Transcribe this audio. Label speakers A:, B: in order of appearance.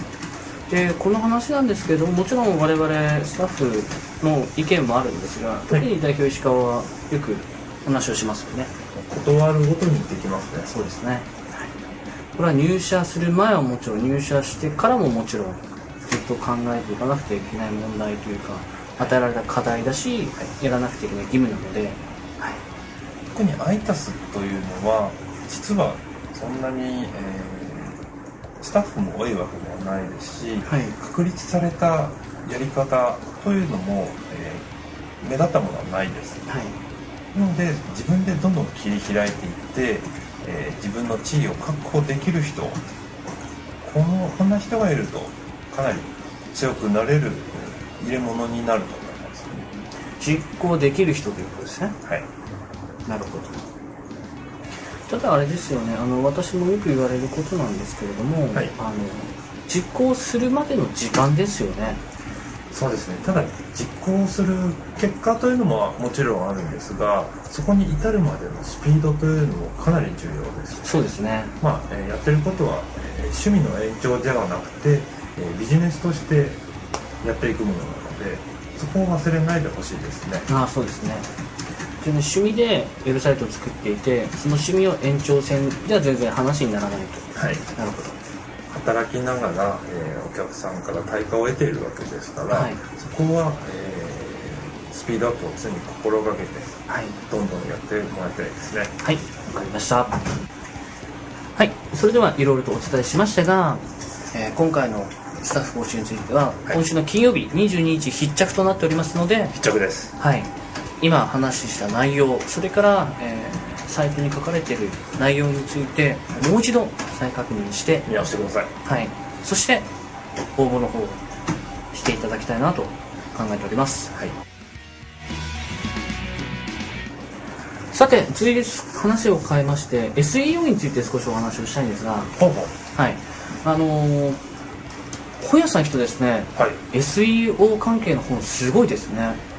A: でこの話なんですけれどももちろん我々スタッフの意見もあるんですが特に代表石川はよく話をしますよね、
B: 断るごとにできますね
A: そうですね、これは入社する前はもちろん入社してからももちろんずっと考えていかなくてはいけない問題というか与えられた課題だし、やらなくてはいけない義務なので、はい
B: 特にアイタスというのは実はそんなに、えースタッフも多いわけではないですし、
A: はい
B: 確立されたやり方というのも、えー目立ったものはないです
A: はい
B: なので自分でどんどん切り開いていって、えー自分の地位を確保できる人このこんな人がいるとかなり強くなれるえー入れ物になると思います、ね、
A: 実行できる人ということですね
B: はい
A: なるほどただあれですよねあの私もよく言われることなんですけれども、
B: はい
A: あの実行するまでの時間ですよね
B: そうですねただ実行する結果というのももちろんあるんですがそこに至るまでのスピードというのもかなり重要です
A: そうですね
B: まあ、えーやってることは、えー趣味の延長ではなくて、えービジネスとしてやっていくものなのでそこを忘れないでほしいですね
A: ああそうですねでね趣味でウェブサイトを作っていてその趣味を延長線では全然話にならないと
B: はい
A: なるほど
B: 働きながら、えーお客さんから対価を得ているわけですから、
A: はい
B: そこは、えースピードアップを常に心がけて
A: はい
B: どんどんやってもらいたいですね
A: はいわかりましたはいそれではいろいろとお伝えしましたが、えー今回のスタッフ募集については、
B: はい
A: 今週の金曜日22日必着となっておりますので
B: 必着です
A: はい、今話した内容それから、えーサイトに書かれている内容についてもう一度再確認して、
B: 見直してください
A: はい、そして応募の方をしていただきたいなと考えております
B: はい
A: さて次です話を変えまして SEO について少しお話をしたいんですが
B: ほぼ
A: はいあのー本屋さん人ですね
B: はい
A: SEO 関係の本すごいですね